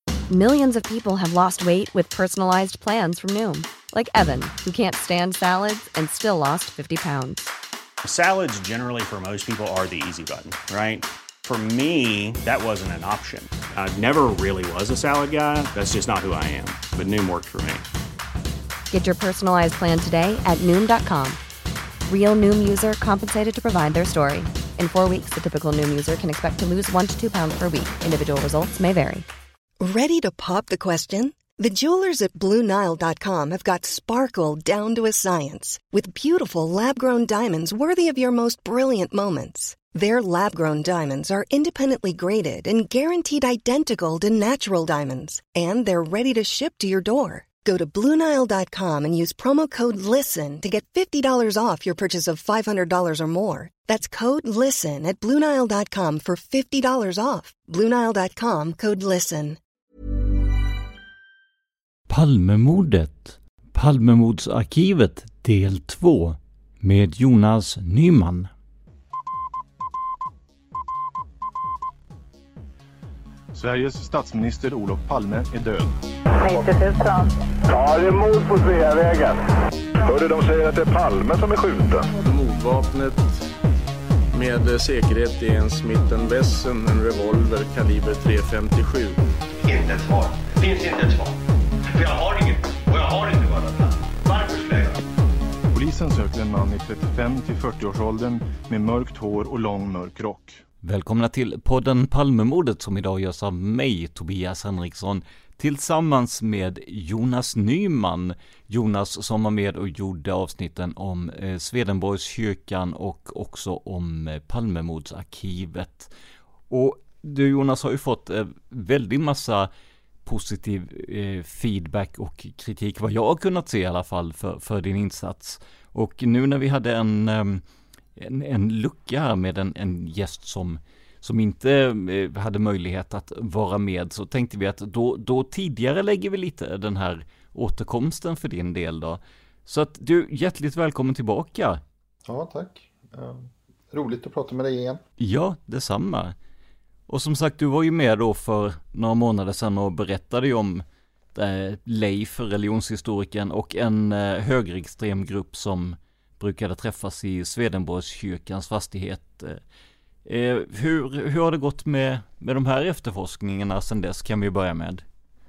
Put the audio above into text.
Millions of people have lost weight with personalized plans from Noom, like Evan, who can't stand salads and still lost 50 pounds. Salads, generally, for most people, are the easy button, right? For me, that wasn't an option. I never really was a salad guy. That's just not who I am. But Noom worked for me. Get your personalized plan today at Noom.com. Real Noom user compensated to provide their story. In four weeks, the typical Noom user can expect to lose one to two pounds per week. Individual results may vary. Ready to pop the question? The jewelers at BlueNile.com have got sparkle down to a science with beautiful lab grown diamonds worthy of your most brilliant moments. Their lab grown diamonds are independently graded and guaranteed identical to natural diamonds, and they're ready to ship to your door. Go to Bluenile.com and use promo code LISTEN to get $50 off your purchase of $500 or more. That's code LISTEN at Bluenile.com for $50 off. Bluenile.com code LISTEN. Palmemordet Palmemordsarkivet del 2 med Jonas Nyman. Sveriges statsminister Olof Palme är död. 90 000. Ja, det är mord på Sveavägen. Hörde de säger att det är Palme som är skjuten. Mordvapnet med säkerhet är en Smith Wesson, en revolver kaliber .357. Inte ett svar. Finns inte ett svar. För jag har inget. Och jag har inte varit Varför skulle jag Polisen söker en man i 35 till 40-årsåldern med mörkt hår och lång mörk rock. Välkomna till podden Palmemordet som idag görs av mig, Tobias Henriksson, tillsammans med Jonas Nyman. Jonas som var med och gjorde avsnitten om eh, Swedenborgskyrkan och också om eh, Palmemordsarkivet. Och du Jonas har ju fått eh, väldigt massa positiv eh, feedback och kritik, vad jag har kunnat se i alla fall, för, för din insats. Och nu när vi hade en ehm, en, en lucka här med en, en gäst som, som inte eh, hade möjlighet att vara med så tänkte vi att då, då tidigare lägger vi lite den här återkomsten för din del då. Så att du, hjärtligt välkommen tillbaka. Ja, tack. Uh, roligt att prata med dig igen. Ja, detsamma. Och som sagt, du var ju med då för några månader sedan och berättade ju om eh, Leif, religionshistorikern, och en eh, högerextrem grupp som brukade träffas i Swedenborgskyrkans fastighet. Eh, eh, hur, hur har det gått med, med de här efterforskningarna sedan dess kan vi börja med?